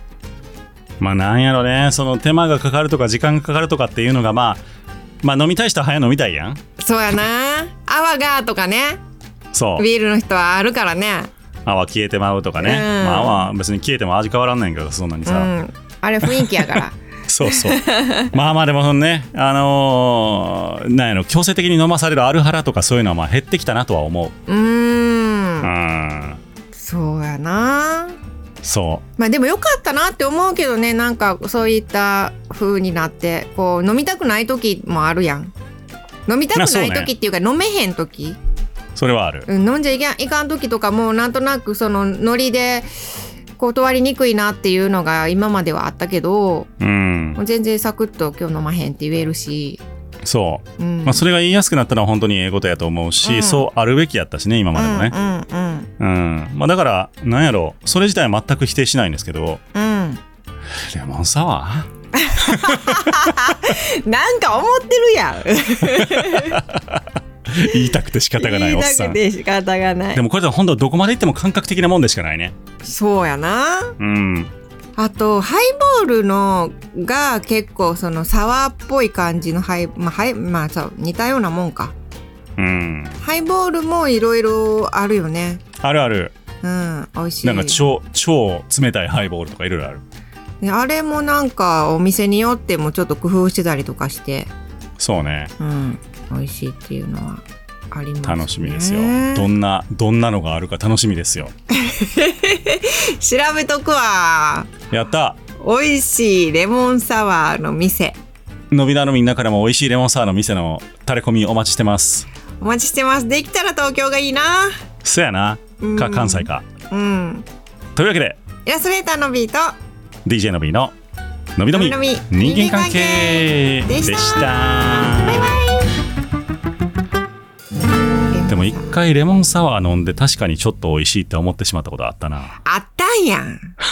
まあなんやろねその手間がかかるとか時間がかかるとかっていうのがまあまあ飲みたい人は早飲みたいやんそうやな泡がとかねそうビールの人はあるからね泡消えてまうとかね、うんまあ泡は別に消えても味変わらんないけどそんなにうさ、んあれ雰囲気や からそうそうまあまあでもそのねあのーなんやろ強制的に飲まされるアルハラとかそういうのはまあ減ってきたなとは思ううーうんんそうやなそまあでもよかったなって思うけどねなんかそういった風になってこう飲みたくない時もあるやん飲みたまあくそうなねい時っていうか飲めへん時、うそれはあるうん、飲んじゃいけんいかん時とかもうなんとなくそのノリで断りにくいなっていうのが今まではあったけどうんもう全然サクッと今日飲まへんって言えるし、そううん、まあ、それが言いやすくなったのは本当にええことやと思うし、うんそうあるべきやったしね今までもね、うんうんうんまあ、だからなんやろそれ自体は全く否定しないんですけどうん、 うんレモンサワーなんか思ってるやん。言いたくて仕方がないおっさ言いたくんでて仕方がない。もこれでも本当どこまで行っても感覚的なもんでしかないねそうやな。うんあと、ハイボールのが結構そのサワーっぽい感じのハイ、まあ、ハイ、まあそう、似たようなもんか。うんハイボールもいろいろあるよね。あるあるうん、美味しい。なんか超超冷たいハイボールとかいろいろあるねあれもなんかお店によってもちょっと工夫してたりとかして、そうねうん、美味しいっていうのはあります、ね。楽しみですよ、ど調んなどんなのがあるか楽しみですよべとくわ。やった美味しいレモンサワーの店。のびだのみんなからも美味しいレモンサワーの店のタレコミお待ちしてますお待ちしてます。できたら東京がいいな。そやなうんか関西かうん。というわけでイラストレーターのビート。 DJ のびののびのびのびのび人間関係ででしたしたバイバイ。でも一回レモンサワー飲んで確かにちょっと美味しいって思ってしまったことあったなあったんやん。